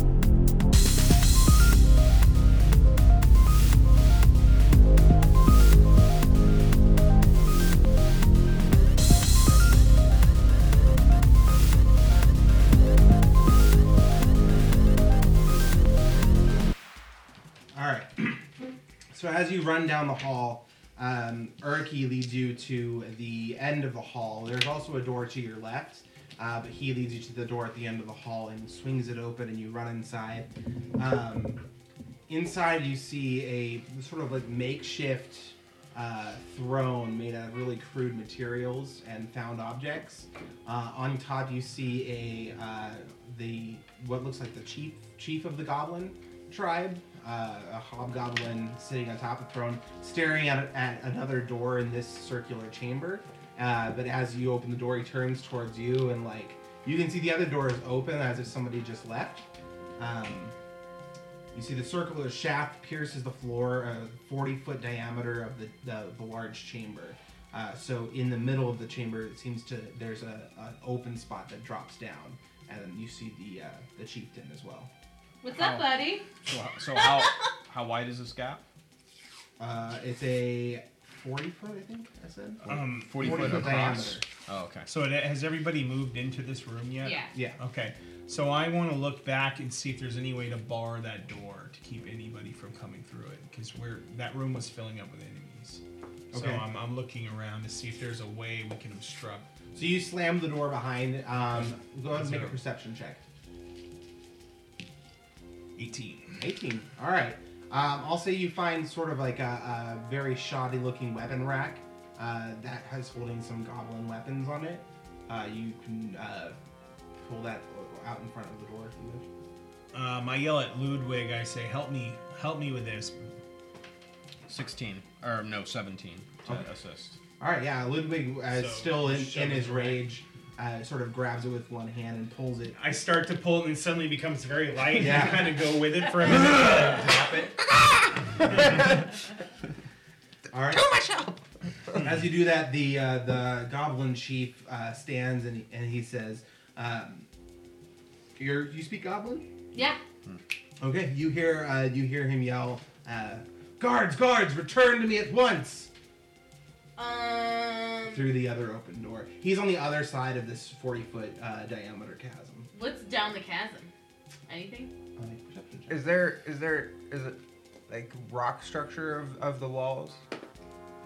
All right. so as you run down the hall, um, Erky leads you to the end of the hall. There's also a door to your left, uh, but he leads you to the door at the end of the hall and swings it open, and you run inside. Um, inside, you see a sort of like makeshift uh, throne made out of really crude materials and found objects. Uh, on top, you see a uh, the what looks like the chief chief of the goblin tribe, uh, a hobgoblin sitting on top of the throne, staring at, at another door in this circular chamber. Uh, but as you open the door, he turns towards you and like you can see the other door is open as if somebody just left. Um, you see the circular shaft pierces the floor, a 40 foot diameter of the, the, the large chamber. Uh, so in the middle of the chamber, it seems to there's a an open spot that drops down, and you see the uh, the chieftain as well. What's up, Oh. buddy? So, so how how wide is this gap? Uh, it's a 40 foot, I think I said. Um, 40, 40 foot, foot across. diameter. Oh, okay. so it, has everybody moved into this room yet? Yeah. Yeah. Okay. So I want to look back and see if there's any way to bar that door to keep anybody from coming through it, because we're that room was filling up with enemies. So Okay. I'm, I'm looking around to see if there's a way we can obstruct. So you slam the door behind. Um, go ahead and make a Zero. perception check. 18. 18. All right. Um, I'll say you find sort of like a, a very shoddy looking weapon rack uh, that has holding some goblin weapons on it. Uh, you can uh, pull that out in front of the door if you wish. Um, I yell at Ludwig. I say, "Help me! Help me with this!" 16. Or no, 17 to assist. All right, yeah. Ludwig uh, So, still in, shove in it his away. rage, uh, sort of grabs it with one hand and pulls it. I start to pull, it and it suddenly becomes very light. Yeah. And kind of go with it for a minute, and drop it. All right. As you do that, the uh, the goblin chief uh, stands and and he says, um, "You're you speak goblin?" Yeah. Okay, you hear uh, you hear him yell, uh, "Guards, guards, return to me at once!" Um, Through the other open door. He's on the other side of this forty foot uh, diameter chasm. what's down the chasm? Anything? Uh, perception check. Is there is there is it like rock structure of, of the walls?